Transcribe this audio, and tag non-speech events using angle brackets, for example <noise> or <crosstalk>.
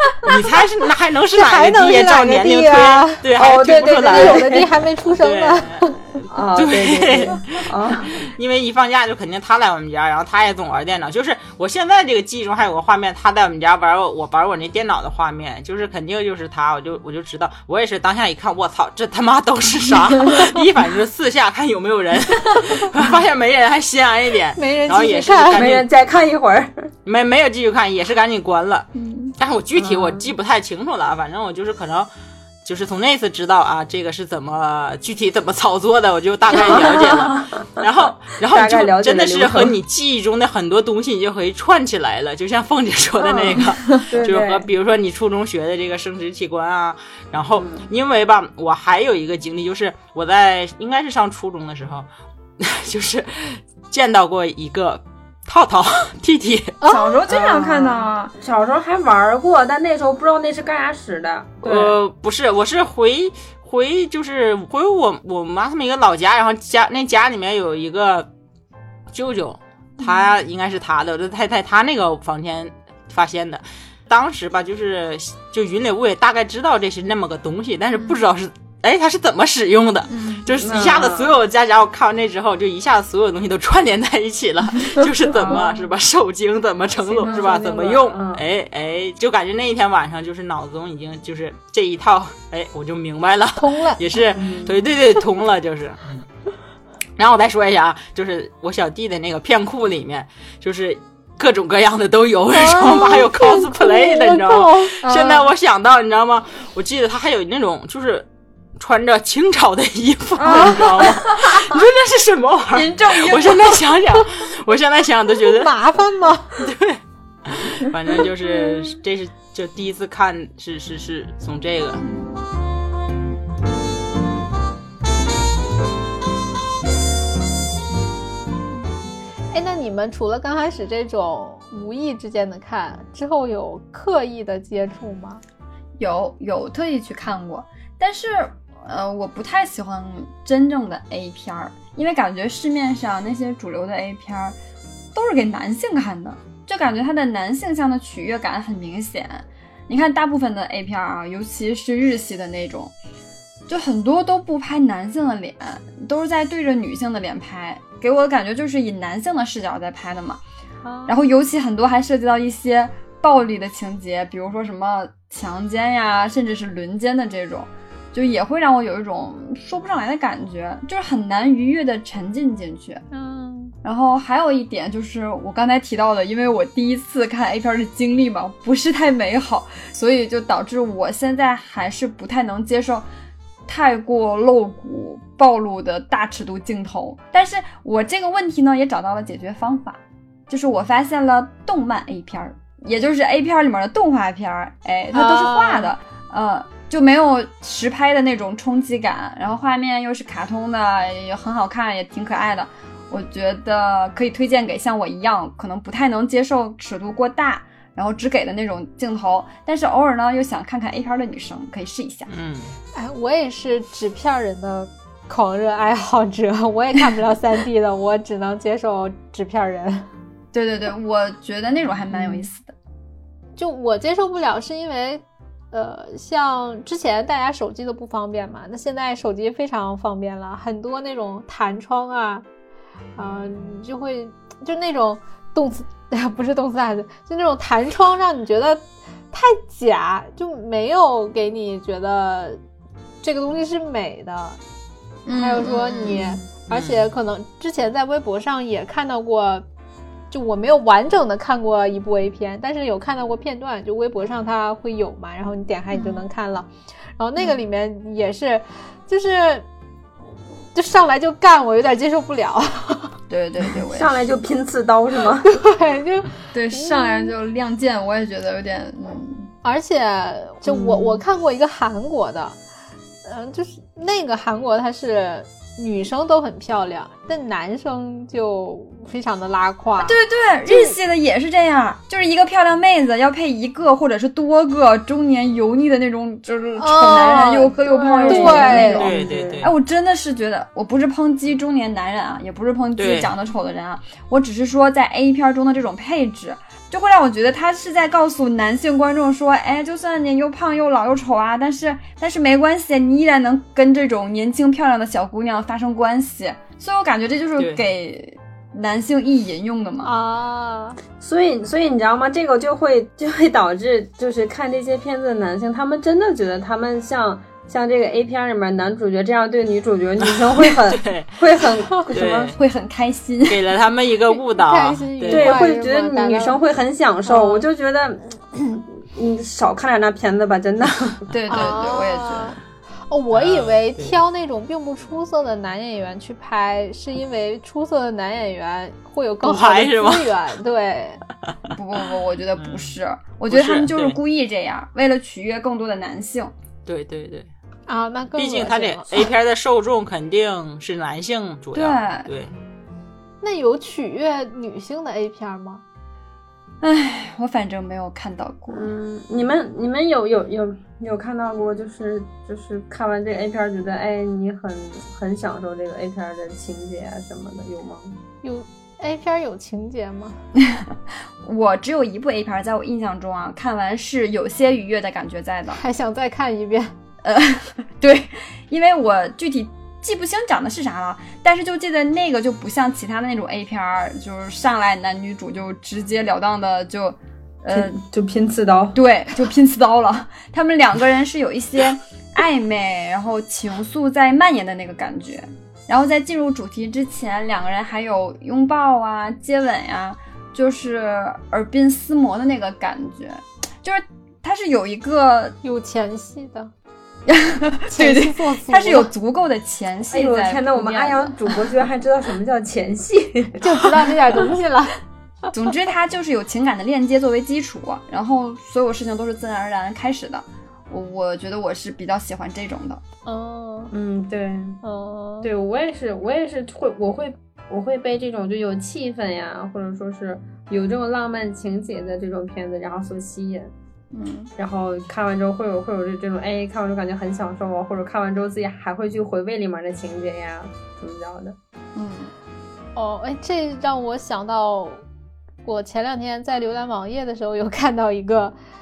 你猜是那还能是哪还能个是地？哪照个年龄地啊推，对，哦还推对不出对对来。有的地还没出生呢。啊，对对对，啊， <laughs> 因为一放假就肯定他来我们家，然后他也总玩电脑。就是我现在这个记忆中还有个画面，他在我们家玩我我玩我那电脑的画面，就是肯定就是他，我就我就知道，我也是当下一看，我操，这他妈都是 <laughs> 啥？第一反应就是四下看有没有人， <laughs> 发现没人还心安一点，没人然后继续也是看赶没人紧再 <laughs> 看一 <laughs> 会儿。没没有继续看，也是赶紧关了。嗯但是我具体我嗯记不太清楚了，反正我就是可能。就是从那次知道啊，这个是怎么具体怎么操作的，我就大概了解 <laughs> 了。然后，然后大概就了解真了的流是和程你记忆中的很多东西，你就可以串起来了。就像凤姐说的那个，嗯 <laughs> 对就是和对，比如说你初中学的这个生殖器官啊，然后嗯因为吧，我还有一个经历，就是我在应该是上初中的时候， <laughs> 就是见到过一个套套 <laughs> T T，哦小时候经常看到啊，小时候还玩过，但那时候不知道那是干啥使的。对，呃，不是，我是回回就是回我我妈他们一个老家，然后家那家里面有一个舅舅，他应该是他的，我就在在他那个房间发现的。当时吧，就是就云里雾里大概知道这是那么个东西，但是不知 <laughs> 道是哎它是怎么使用的。嗯，就是一下子所有家家，我看完那之后，就一下子所有东西都串联在一起了，就是怎么是吧，受精怎么成形龙成是吧，受精怎么了用嗯，哎哎，就感觉那一天晚上就是脑子中已经就是这一套，哎，我就明白了， <laughs> 通了。也是嗯对对对，通了就是。 <laughs> 然后我再说一下啊，就是我小弟的那个片库里面，就是各种各样的都有， <laughs> 然后还哦有 cosplay 的，你知道吗？吗？现在我想到，你知道吗？我记得他还有那种就是穿着清朝的衣服，嗯你知道吗？ <laughs> 你说那是什么玩意严重儿？我现在想想，我现在想想都觉 <laughs> 得，麻烦吗？反正就是这是就第一次看，是是是从这个。哎，那你们除了刚开始这种无意之间的看，之后有刻意的接触吗？有有特意去看过，但是呃，我不太喜欢真正的 A 片儿，因为感觉市面上那些主流的 A 片儿都是给男性看的，就感觉它的男性向的取悦感很明显。你看大部分的 A 片儿啊，尤其是日系的那种，就很多都不拍男性的脸，都是在对着女性的脸拍，给我的感觉就是以男性的视角在拍的嘛。然后后尤其很多还涉及到一些暴力的情节，比如说什么强奸呀，甚至是轮奸的这种，就也会让我有一种说不上来的感觉，就是很难愉悦的沉浸进去。嗯，然后还有一点就是我刚才提到的，因为我第一次看 A 片的经历嘛，不是太美好，所以就导致我现在还是不太能接受太过露骨、暴露的大尺度镜头。但是我这个问题呢，也找到了解决方法，就是我发现了动漫 A 片儿，也就是 A 片儿里面的动画片儿，哎，它都是画的，呃，就没有实拍的那种冲击感，然后画面又是卡通的，也很好看，也挺可爱的。我觉得可以推荐给像我一样可能不太能接受尺度过大，然后只给的那种镜头，但是偶尔呢又想看看 A 片的女生，可以试一下。嗯，哎，我也是纸片人的狂热爱好者， <laughs> 我也看不了三 D <laughs> 的，我只能接受纸片人。对对对，我觉得那种还蛮有意思的。就我接受不了，是因为，呃，像之前大家手机都不方便嘛，那现在手机非常方便了，很多那种弹窗啊，啊、你就会就那种动词 <laughs> 不是动词打字，就那种弹窗让你觉得太假，就没有给你觉得这个东西是美的。还嗯有说你，而且可能之前在微博上也看到过，就我没有完整的看过一部 A 片，但是有看到过片段，就微博上它会有嘛，然后你点开你就能看了，然后那个里面也是，就是就上来就干，我有点接受不了， <laughs> 对对对，我也上来就拼刺刀是吗？ <laughs> 对，就对上来就亮剑，我也觉得有点嗯而且就我、嗯我看过一个韩国的，嗯、就是那个韩国它是女生都很漂亮，但男生就非常的拉胯，对对，日系的也是这样，就是一个漂亮妹子要配一个或者是多个中年油腻的那种，就是丑男人，哦又黑又胖又丑的那对种。对对对哎，，我真的是觉得，我不是抨击中年男人啊，也不是抨击对长得丑的人啊，我只是说在 A 片中的这种配置，就会让我觉得他是在告诉男性观众说，哎，就算你又胖又老又丑啊，但是但是没关系，你依然能跟这种年轻漂亮的小姑娘发生关系，所以我感觉这就是对给男性意淫用的嘛。啊，所以，所以你知道吗？这个就会就会导致，就是看这些片子的男性，他们真的觉得他们像像这个 A 片里面男主角这样对女主角，女生会 <laughs> 很对会很什么对？会很开心，给了他们一个误导开，心愉对，快会觉是吗得女生会很享受。嗯我就觉得，你少看点那片子吧，真的。 <laughs> 对对对，啊我也觉得。哦，我以啊为对挑那种并不出色的男演员去拍，是因为出色的男演员会有更好补拍的是吗资源。对，不不不，我觉得不嗯是，我觉得不他是们就是对故意这样，为了取悦更多的男性。对对对，啊，那更毕竟恶他心这了 A 片的受众肯定是男性主要，对那有取悦女性的 A 片吗？唉，哎我反正没有看到过。嗯，你们你们有有有有看到过，就是就是看完这个 A 片，觉得哎，你很很享受这个 A 片的情节啊什么的，有吗？有 A 片儿有情节吗？我只有一部 A 片儿，在我印象中啊，看完是有些愉悦的感觉在的。还想再看一遍？对，因为我具体记不清讲的是啥了，但是就记得那个就不像其他的那种 A 片儿，就是上来男女主就直截了当的就，呃，就拼刺刀，对，就拼刺刀了。他们两个人是有一些暧昧，然后情愫在蔓延的那个感觉。然后在进入主题之前，两个人还有拥抱啊、接吻呀、就是耳鬓厮磨的那个感觉，就是它是有一个有前戏的，对前对戏做足了它是有足够的前戏在哎里呦我面的。 <laughs> 天呐，我们阿阳主播居然还知道什么叫前戏， <laughs> 就知道这点东西了。总之，它就是有情感的链接作为基础，然后所有事情都是自然而然开始的。我我觉得我是比较喜欢这种的。嗯嗯，对，嗯，对我也是，我也是会，我会我会被这种就有气氛呀，或者说是有这种浪漫情节的这种片子，然后所吸引，嗯，然后看完之后会有会有这这种哎，看完之后感觉很享受啊，或者看完之后自己还会去回味里面的情节呀，怎么着的。嗯，哦，哎，这让我想到，我前两天在浏览网页的时候有看到一个，